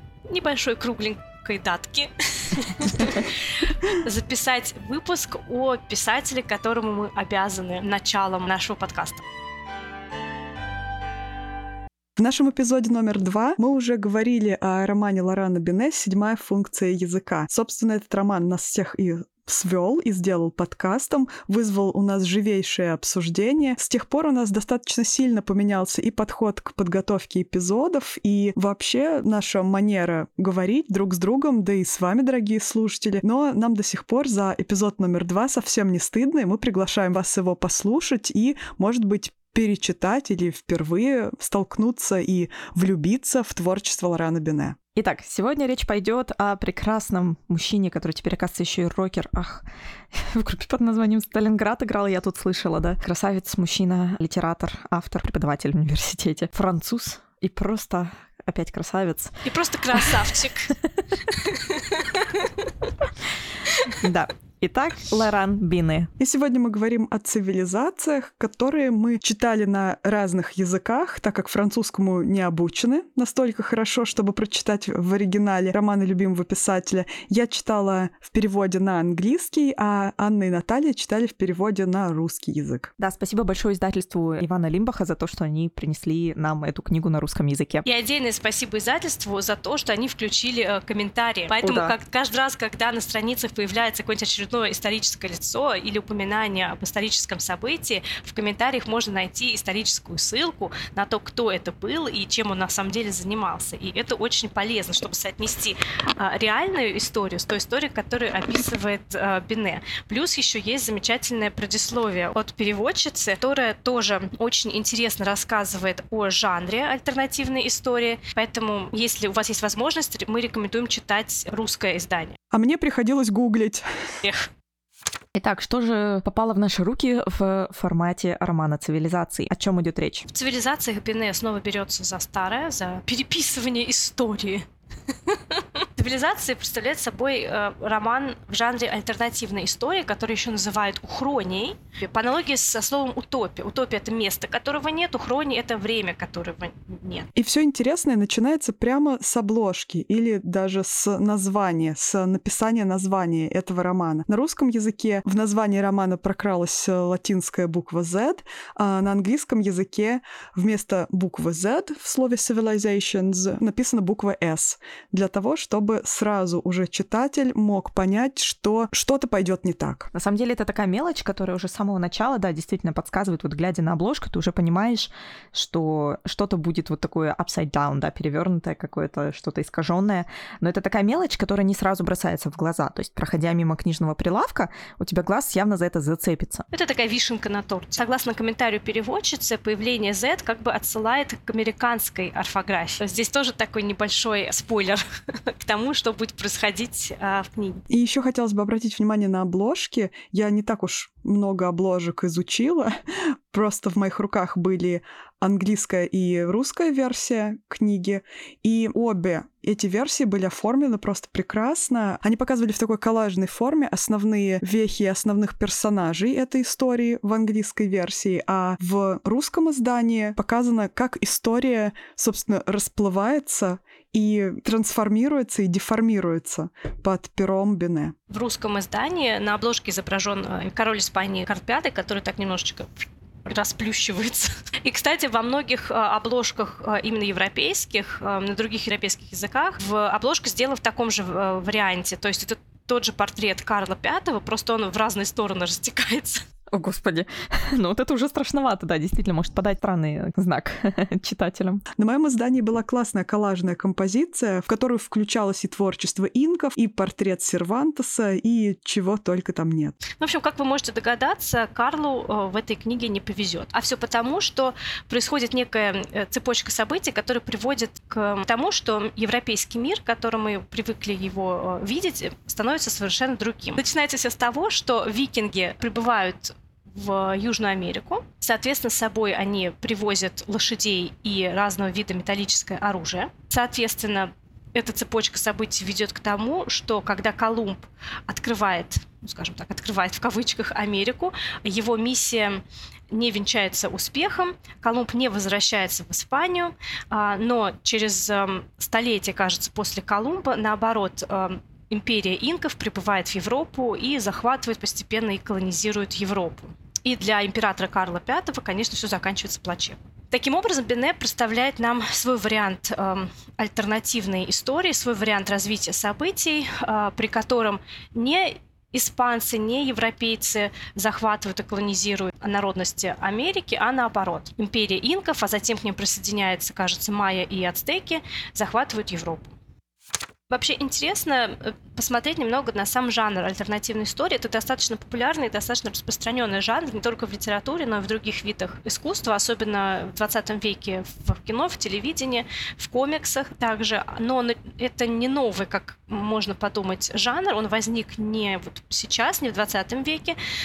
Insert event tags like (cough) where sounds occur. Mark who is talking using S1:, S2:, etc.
S1: небольшой кругленькой датки, (laughs) записать выпуск о писателе, которому мы обязаны началом нашего подкаста.
S2: В нашем эпизоде номер два мы уже говорили о романе Лорана Бене «Седьмая функция языка». Собственно, этот роман нас всех и свел и сделал подкастом, вызвал у нас живейшее обсуждение. С тех пор у нас достаточно сильно поменялся и подход к подготовке эпизодов, и вообще наша манера говорить друг с другом, да и с вами, дорогие слушатели. Но нам до сих пор за эпизод номер два совсем не стыдно, и мы приглашаем вас его послушать и, может быть, перечитать или впервые столкнуться и влюбиться в творчество Лорана Бене.
S3: Итак, сегодня речь пойдет о прекрасном мужчине, который теперь, оказывается, еще и рокер. Ах, (laughs) в группе под названием «Сталинград» играл, я тут слышала, да? Красавец, мужчина, литератор, автор, преподаватель в университете, француз и просто опять красавец.
S1: И просто красавчик. (laughs)
S3: Да. Итак, Лоран Бины.
S2: И сегодня мы говорим о цивилизациях, которые мы читали на разных языках, так как французскому не обучены настолько хорошо, чтобы прочитать в оригинале романы любимого писателя. Я читала в переводе на английский, а Анна и Наталья читали в переводе на русский язык.
S3: Да, спасибо большое издательству Ивана Лимбаха за то, что они принесли нам эту книгу на русском языке.
S1: И отдельное спасибо издательству за то, что они включили э, комментарии. Поэтому
S3: О, да.
S1: как, каждый раз, когда на страницах появляется какое-нибудь очередное историческое лицо или упоминание об историческом событии, в комментариях можно найти историческую ссылку на то, кто это был и чем он на самом деле занимался. И это очень полезно, чтобы соотнести а, реальную историю с той историей, которую описывает а, Бене. Плюс еще есть замечательное предисловие от переводчицы, которая тоже очень интересно рассказывает о жанре альтернативной истории. Поэтому, если у вас есть возможность, мы рекомендуем читать русское издание.
S2: А мне приходилось гуглить.
S1: Эх.
S3: Итак, что же попало в наши руки в формате романа цивилизации? О чем идет речь?
S1: В цивилизациях Бене снова берется за старое, за переписывание истории. Цивилизация представляет собой э, роман в жанре альтернативной истории, который еще называют ухронией. По аналогии со словом утопия. Утопия это место, которого нет, ухрония это время, которого нет.
S2: И все интересное начинается прямо с обложки или даже с названия, с написания названия этого романа. На русском языке в названии романа прокралась латинская буква Z, а на английском языке вместо буквы Z в слове civilizations написана буква S для того, чтобы сразу уже читатель мог понять, что что-то пойдет не так.
S3: На самом деле это такая мелочь, которая уже с самого начала, да, действительно подсказывает, вот глядя на обложку, ты уже понимаешь, что что-то будет вот такое upside down, да, перевернутое какое-то, что-то искаженное. Но это такая мелочь, которая не сразу бросается в глаза. То есть, проходя мимо книжного прилавка, у тебя глаз явно за это зацепится.
S1: Это такая вишенка на торте. Согласно комментарию переводчицы, появление Z как бы отсылает к американской орфографии. Здесь тоже такой небольшой спойлер (laughs) к тому, что будет происходить а, в книге.
S2: И еще хотелось бы обратить внимание на обложки. Я не так уж много обложек изучила. (laughs) Просто в моих руках были английская и русская версия книги. И обе эти версии были оформлены просто прекрасно. Они показывали в такой коллажной форме основные вехи основных персонажей этой истории в английской версии, а в русском издании показано, как история, собственно, расплывается и трансформируется и деформируется под пером Бене.
S1: В русском издании на обложке изображен э, король Испании Карл V, который так немножечко расплющивается. И, кстати, во многих э, обложках э, именно европейских, на других европейских языках, в обложка сделана в таком же варианте. То есть это тот же портрет Карла V, просто он в разные стороны (laughs) растекается.
S3: О, господи. (laughs) ну вот это уже страшновато, да, действительно, может подать странный знак (laughs) читателям.
S2: На моем издании была классная коллажная композиция, в которую включалось и творчество инков, и портрет Сервантеса, и чего только там нет.
S1: В общем, как вы можете догадаться, Карлу э, в этой книге не повезет. А все потому, что происходит некая э, цепочка событий, которая приводит к тому, что европейский мир, который мы привыкли его э, видеть, становится совершенно другим. Начинается все с того, что викинги прибывают в Южную Америку. Соответственно, с собой они привозят лошадей и разного вида металлическое оружие. Соответственно, эта цепочка событий ведет к тому, что когда Колумб открывает, ну, скажем так, открывает в кавычках Америку, его миссия не венчается успехом, Колумб не возвращается в Испанию, а, но через эм, столетие, кажется, после Колумба, наоборот, эм, империя инков прибывает в Европу и захватывает постепенно и колонизирует Европу. И для императора Карла V, конечно, все заканчивается плачевно. Таким образом, Бене представляет нам свой вариант э, альтернативной истории, свой вариант развития событий, э, при котором не испанцы, не европейцы захватывают и колонизируют народности Америки, а наоборот. Империя инков, а затем к ним присоединяются, кажется, майя и ацтеки, захватывают Европу. Вообще интересно э, посмотреть немного на сам жанр альтернативной истории. Это достаточно популярный, достаточно распространенный жанр не только в литературе, но и в других видах искусства, особенно в 20 веке в кино, в телевидении, в комиксах также. Но это не новый, как можно подумать, жанр. Он возник не вот сейчас, не в 20 веке.